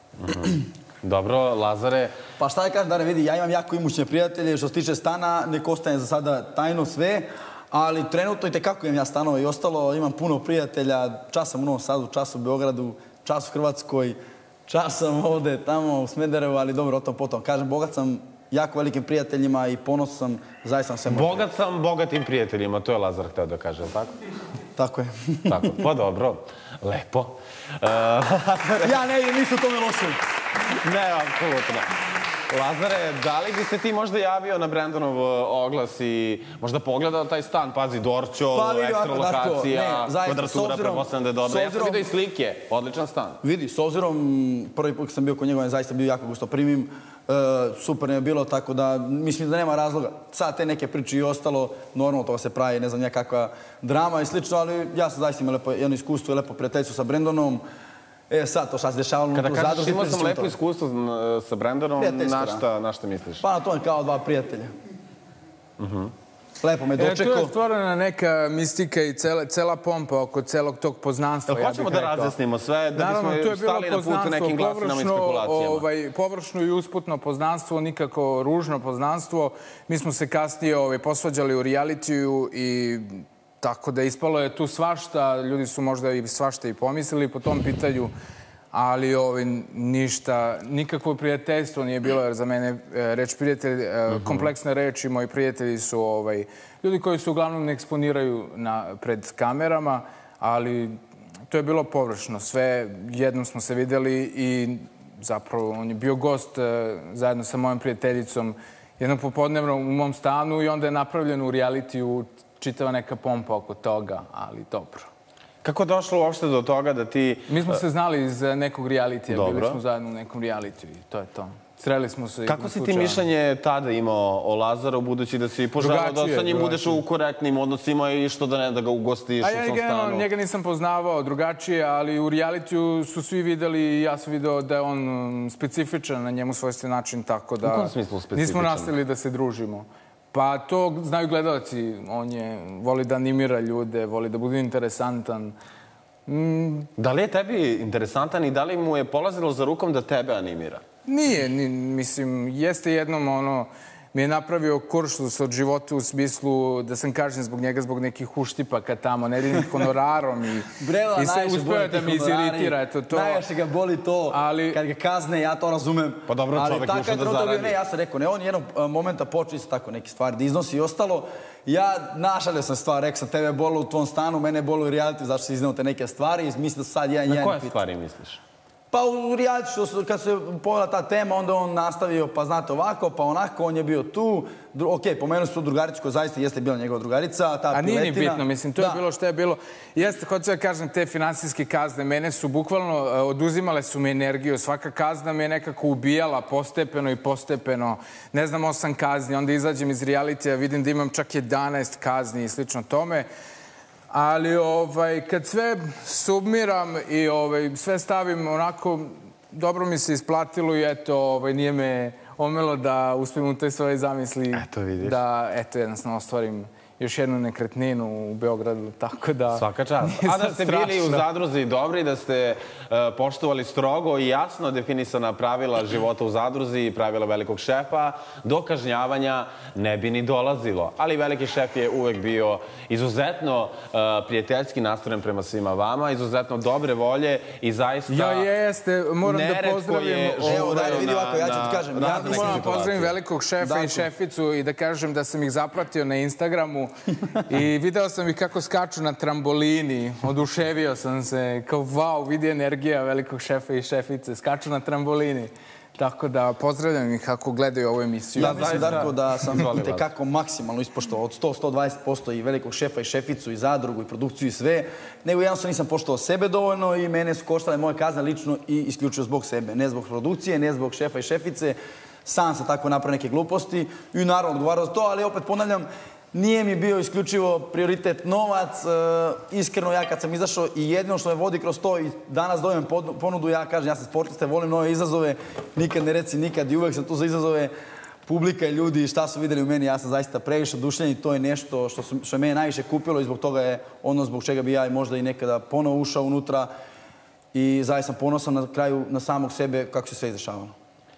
Dobro, Lazare, Pa šta da kažem, da ne vidi, ja imam jako imućne prijatelje, što se tiče stana, nek ostane za sada tajno sve, ali trenutno i tekako imam ja stanova i ostalo, imam puno prijatelja, čas sam u Novom Sadu, čas u Beogradu, čas u Hrvatskoj, čas sam ovde, tamo u Smederevu, ali dobro, o tom potom. Kažem, bogat sam jako velikim prijateljima i ponos sam, zaista sam sve bogat sam bogatim prijateljima, to je Lazar hteo da kaže, jel tako? Tako je. Tako, pa dobro, lepo. Ja ne, nisu u tome loše. ne, apsolutno. Lazare, da li bi se ti možda javio na Brandonov oglas i možda pogledao taj stan? Pazi, Dorćo, Pa ekstra lokacija, kvadratura, prepostavljam da je dobra. Ja sam vidio i slike, odličan stan. Vidi, s obzirom, prvi put sam bio kod njega, on je zaista bio jako gusto primim, super je bilo, tako da mislim da nema razloga. Sad te neke priče i ostalo, normalno to se pravi, ne znam nekakva drama i slično, ali ja sam zaista imao lepo, jedno iskustvo i lepo prijateljstvo sa Brendonom. E sad, to šta se dešavalo Kada u kažeš imao sam lepo iskustvo n- sa Prijateljsko, na šta, na šta misliš? Pa na to je kao dva prijatelja. Lepo me E, tu dočekao. je stvorena neka mistika i cela, cela pompa oko celog tog poznanstva, Jel ja hoćemo da razjasnimo sve, da Naravno, bismo je bilo stali na put nekim glasinama i spekulacijama? Ovaj, površno i usputno poznanstvo, nikako ružno poznanstvo. Mi smo se kasnije ovaj, posvađali u realitiju i tako da ispalo je tu svašta. Ljudi su možda i svašta i pomislili po tom pitanju ali ovaj, ništa, nikakvo prijateljstvo nije bilo, jer za mene e, reč prijatelj, e, kompleksna reč i moji prijatelji su ovaj, ljudi koji se uglavnom ne eksponiraju na, pred kamerama, ali to je bilo površno. Sve, jednom smo se videli i zapravo on je bio gost e, zajedno sa mojom prijateljicom jednom popodnevno u mom stanu i onda je napravljen u realitiju čitava neka pompa oko toga, ali dobro. Kako je došlo uopšte do toga da ti... Mi smo se znali iz eh, nekog realitija, Dobro. bili smo zajedno u nekom realitiju i to je to. Sreli smo se Kako si ti mišljenje tada imao o Lazaru, budući da si poželao da sa njim budeš u korektnim odnosima i što da ne da ga ugostiš A u ja svom generalno stanu? njega nisam poznavao drugačije, ali u realitiju su svi videli i ja sam video da je on specifičan na njemu svojstven način, tako da... U kom smislu specifičan? Nismo nastavili da se družimo. Pa to znaju gledalci. On je, voli da animira ljude, voli da bude interesantan. Da li je tebi interesantan i da li mu je polazilo za rukom da tebe animira? Nije, ni, mislim, jeste jednom ono, mi je napravio kuršlus od života u smislu da sam kažen zbog njega zbog nekih uštipaka tamo, nedeljnim honorarom i, Brela, i se boli da mi iziritira, eto to. Najviše ga boli to, Ali- kad ga kazne, ja to razumem. Pa dobro, Ali čovek takav može da zaradi. Ne, ja sam rekao, ne, on jednog a, momenta počeo isto tako neke stvari da iznosi i ostalo. Ja našalio sam stvar, rekao sam, tebe je bolilo u tvom stanu, mene je bolilo u reality, zašto si izneo te neke stvari i mislim da sad jedan Na jedan koje pit. stvari misliš? Pa u su, kad se povela ta tema, onda on nastavio, pa znate ovako, pa onako, on je bio tu. Dru, ok, pomenuli su tu drugaricu koja zaista jeste bila njegova drugarica, ta A nije ni bitno, mislim, to Da. je bilo što je bilo. Jeste, hoću da kažem, te finansijske kazne, mene su bukvalno, e, oduzimale su mi energiju. Svaka kazna me je nekako ubijala postepeno i postepeno. Ne znam, osam kazni, onda izađem iz realitija, vidim da imam čak 11 kazni i slično tome. Ali ovaj, kad sve submiram i ovaj, sve stavim onako, dobro mi se isplatilo i eto, ovaj, nije me omelo da uspijem u toj svojoj zamisli Eto, vidiš. da eto, jednostavno ostvarim još jednu nekretninu u Beogradu, tako da... Svaka čast. A da ste bili u zadruzi dobri, da ste e, poštovali strogo i jasno definisana pravila života u zadruzi i pravila velikog šefa, do kažnjavanja ne bi ni dolazilo. Ali veliki šef je uvek bio izuzetno e, prijateljski nastrojen prema svima vama, izuzetno dobre volje i zaista... Ja jeste, moram da pozdravim... je Evo, daj, vidi ovako, ja ću ti kažem, ja Moram pozdravim velikog šefa i šeficu i da kažem da sam ih zapratio na Instagramu i video sam ih kako skaču na trambolini. Oduševio sam se, kao wow, vidi energija velikog šefa i šefice, skaču na trambolini. Tako da pozdravljam ih ako gledaju ovu emisiju. Ja mislim. Darko, da sam tekako maksimalno ispoštovao od 100-120% i velikog šefa i šeficu i zadrugu i produkciju i sve, nego jednostavno nisam poštovao sebe dovoljno i mene su koštale moje kazne lično i isključivo zbog sebe. Ne zbog produkcije, ne zbog šefa i šefice. Sam sam tako napravio neke gluposti i naravno odgovarao za to, ali opet ponavljam, nije mi bio isključivo prioritet novac. E, iskreno, ja kad sam izašao i jedino što me vodi kroz to i danas dobijem ponudu, ja kažem, ja sam sportista, volim nove izazove, nikad ne reci nikad i uvek sam tu za izazove publika i ljudi šta su videli u meni, ja sam zaista previše oduševljen i to je nešto što, je mene najviše kupilo i zbog toga je ono zbog čega bi ja možda i nekada ponovo ušao unutra i zaista sam ponosan na kraju na samog sebe kako se sve izdešavalo.